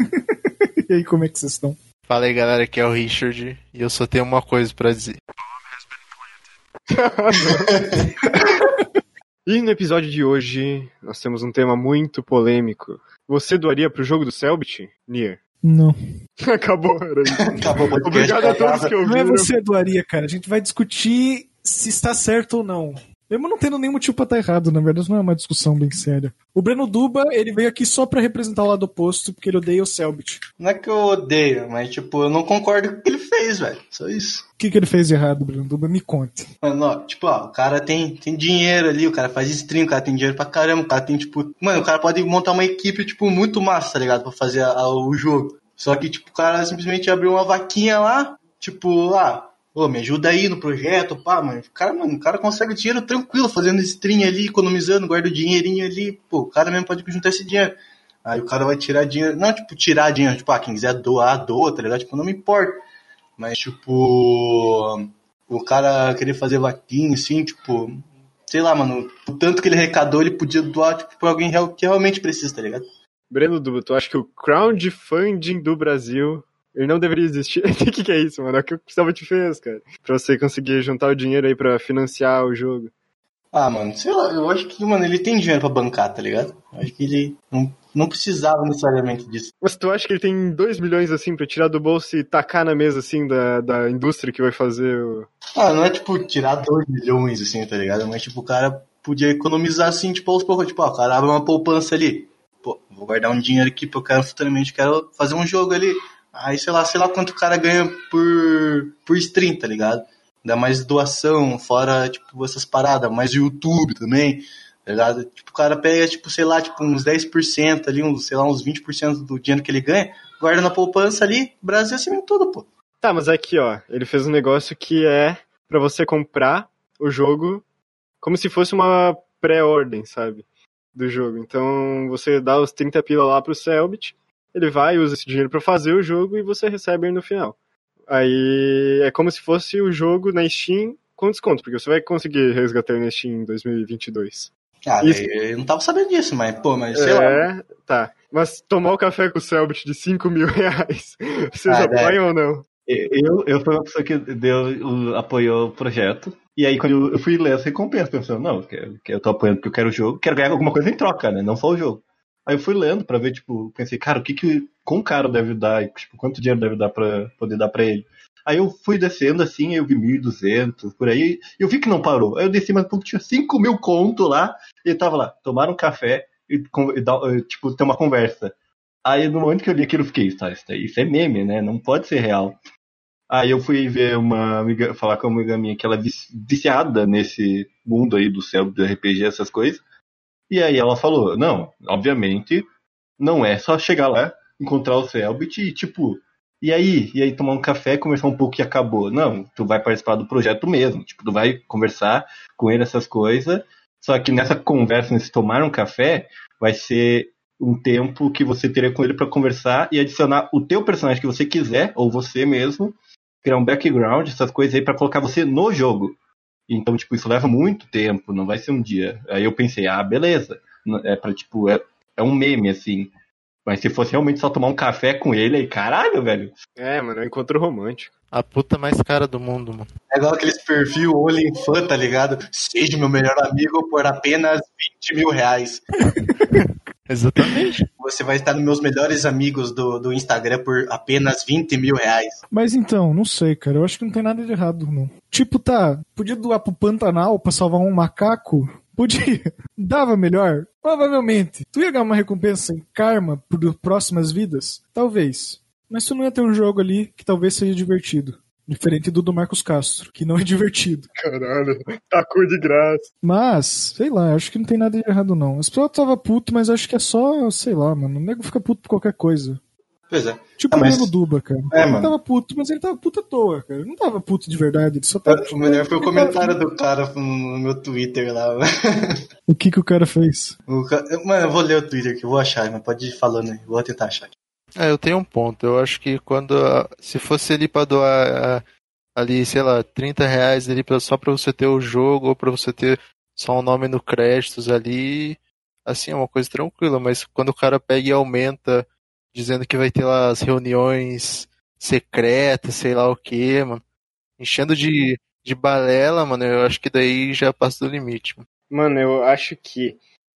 e aí, como é que vocês estão? Fala aí galera, aqui é o Richard e eu só tenho uma coisa pra dizer. e no episódio de hoje, nós temos um tema muito polêmico. Você doaria pro jogo do Selbit, Nier? Não. Acabou, era isso. Acabou. Obrigado a todos que Não é ouviram. você doaria, cara. A gente vai discutir se está certo ou não. Mesmo não tendo nenhum motivo pra estar errado, na verdade, não é uma discussão bem séria. O Breno Duba, ele veio aqui só pra representar o lado oposto, porque ele odeia o Selbit. Não é que eu odeio, mas tipo, eu não concordo com o que ele fez, velho. Só isso. O que, que ele fez de errado, Breno Duba? Me conte. Mano, ó, tipo, ó, o cara tem, tem dinheiro ali, o cara faz stream, o cara tem dinheiro pra caramba, o cara tem, tipo. Mano, o cara pode montar uma equipe, tipo, muito massa, tá ligado? Pra fazer a- a- o jogo. Só que, tipo, o cara simplesmente abriu uma vaquinha lá, tipo, ah, ô, me ajuda aí no projeto, pá, mano. O cara, mano, o cara consegue dinheiro tranquilo, fazendo stream ali, economizando, guarda o dinheirinho ali, pô, o cara mesmo pode juntar esse dinheiro. Aí o cara vai tirar dinheiro, não, tipo, tirar dinheiro, tipo, ah, quem quiser doar, doa, tá ligado? Tipo, não me importa. Mas, tipo, o cara querer fazer vaquinha, assim, tipo, sei lá, mano, o tanto que ele arrecadou, ele podia doar, tipo, pra alguém que realmente precisa, tá ligado? Breno Duba, tu acha que o crowdfunding do Brasil ele não deveria existir? O que, que é isso, mano? É o que o Gustavo te fez, cara. Pra você conseguir juntar o dinheiro aí pra financiar o jogo. Ah, mano, sei lá, eu acho que, mano, ele tem dinheiro pra bancar, tá ligado? Eu acho que ele não, não precisava necessariamente disso. Mas tu acha que ele tem 2 milhões assim pra tirar do bolso e tacar na mesa assim da, da indústria que vai fazer o. Ah, não é tipo tirar 2 milhões, assim, tá ligado? Mas, tipo, o cara podia economizar, assim, tipo, aos poucos. Tipo, ó, o cara abre uma poupança ali. Pô, vou guardar um dinheiro aqui porque eu quero futuramente quero fazer um jogo ali. Aí, sei lá, sei lá quanto o cara ganha por, por stream, tá ligado? Dá mais doação, fora, tipo, essas paradas, mais YouTube também, tá ligado? Tipo, o cara pega, tipo, sei lá, tipo, uns 10% ali, uns, sei lá, uns 20% do dinheiro que ele ganha, guarda na poupança ali, Brasil de tudo, pô. Tá, mas aqui, ó, ele fez um negócio que é pra você comprar o jogo como se fosse uma pré-ordem, sabe? Do jogo. Então você dá os 30 pila lá pro Selbit, ele vai, usa esse dinheiro pra fazer o jogo e você recebe ele no final. Aí é como se fosse o jogo na Steam com desconto, porque você vai conseguir resgatar ele na Steam em 2022. Ah, Isso. eu não tava sabendo disso, mas, pô, mas sei lá. é, tá. Mas tomar o café com o Selbit de 5 mil reais, vocês Ah, apoiam ou não? Eu, eu fui uma pessoa que deu, apoiou o projeto. E aí, quando eu fui ler as recompensas, pensando, não, eu tô apoiando porque eu quero o jogo, quero ganhar alguma coisa em troca, né? Não só o jogo. Aí eu fui lendo pra ver, tipo, pensei, cara, o que que. Quão caro deve dar? Tipo, quanto dinheiro deve dar pra poder dar pra ele? Aí eu fui descendo assim, eu vi 1.200 por aí, eu vi que não parou. Aí eu desci mais um pouco, tinha 5 mil conto lá, e tava lá, tomaram um café e, e tipo, ter uma conversa. Aí no momento que eu li aquilo, eu fiquei, tá, isso, isso é meme, né? Não pode ser real. Aí eu fui ver uma amiga, falar com uma amiga minha que ela é vici- viciada nesse mundo aí do céu, do RPG, essas coisas. E aí ela falou, não, obviamente, não é só chegar lá, encontrar o Selbit e tipo, e aí? E aí tomar um café, conversar um pouco e acabou. Não, tu vai participar do projeto mesmo. Tipo, tu vai conversar com ele essas coisas. Só que nessa conversa, nesse tomar um café, vai ser um tempo que você teria com ele para conversar e adicionar o teu personagem que você quiser, ou você mesmo, criar um background, essas coisas aí, para colocar você no jogo. Então, tipo, isso leva muito tempo, não vai ser um dia. Aí eu pensei, ah, beleza. É pra, tipo, é, é um meme, assim. Mas se fosse realmente só tomar um café com ele, aí, caralho, velho. É, mano, é um encontro romântico. A puta mais cara do mundo, mano. É igual aqueles perfil OnlyFan, tá ligado? Seja meu melhor amigo por apenas 20 mil reais. Exatamente. Você vai estar nos meus melhores amigos do, do Instagram por apenas 20 mil reais. Mas então, não sei, cara. Eu acho que não tem nada de errado, não. Tipo, tá, podia doar pro Pantanal pra salvar um macaco? Podia. Dava melhor? Provavelmente. Tu ia ganhar uma recompensa em karma por próximas vidas? Talvez. Mas tu não ia ter um jogo ali que talvez seja divertido. Diferente do do Marcos Castro, que não é divertido. Caralho, tacou de graça. Mas, sei lá, acho que não tem nada de errado, não. As pessoas tava puto, mas acho que é só, sei lá, mano. O nego fica puto por qualquer coisa. Pois é. Tipo Ah, o mas- Bruno Duba, cara. É, ele mano. tava puto, mas ele tava puto à toa, cara. Ele não tava puto de verdade, ele só tava. O melhor foi o comentário do cara no meu Twitter lá. O que que o cara fez? O ca- Mano, eu vou ler o Twitter aqui, eu vou achar, mas pode ir falando aí. Vou tentar achar aqui. É, eu tenho um ponto. Eu acho que quando. Se fosse ali pra doar ali, sei lá, 30 reais ali só pra você ter o jogo ou pra você ter só um nome no créditos ali, assim, é uma coisa tranquila. Mas quando o cara pega e aumenta, dizendo que vai ter lá as reuniões secretas, sei lá o que, mano. Enchendo de, de balela, mano, eu acho que daí já passa do limite, mano. Mano, eu acho que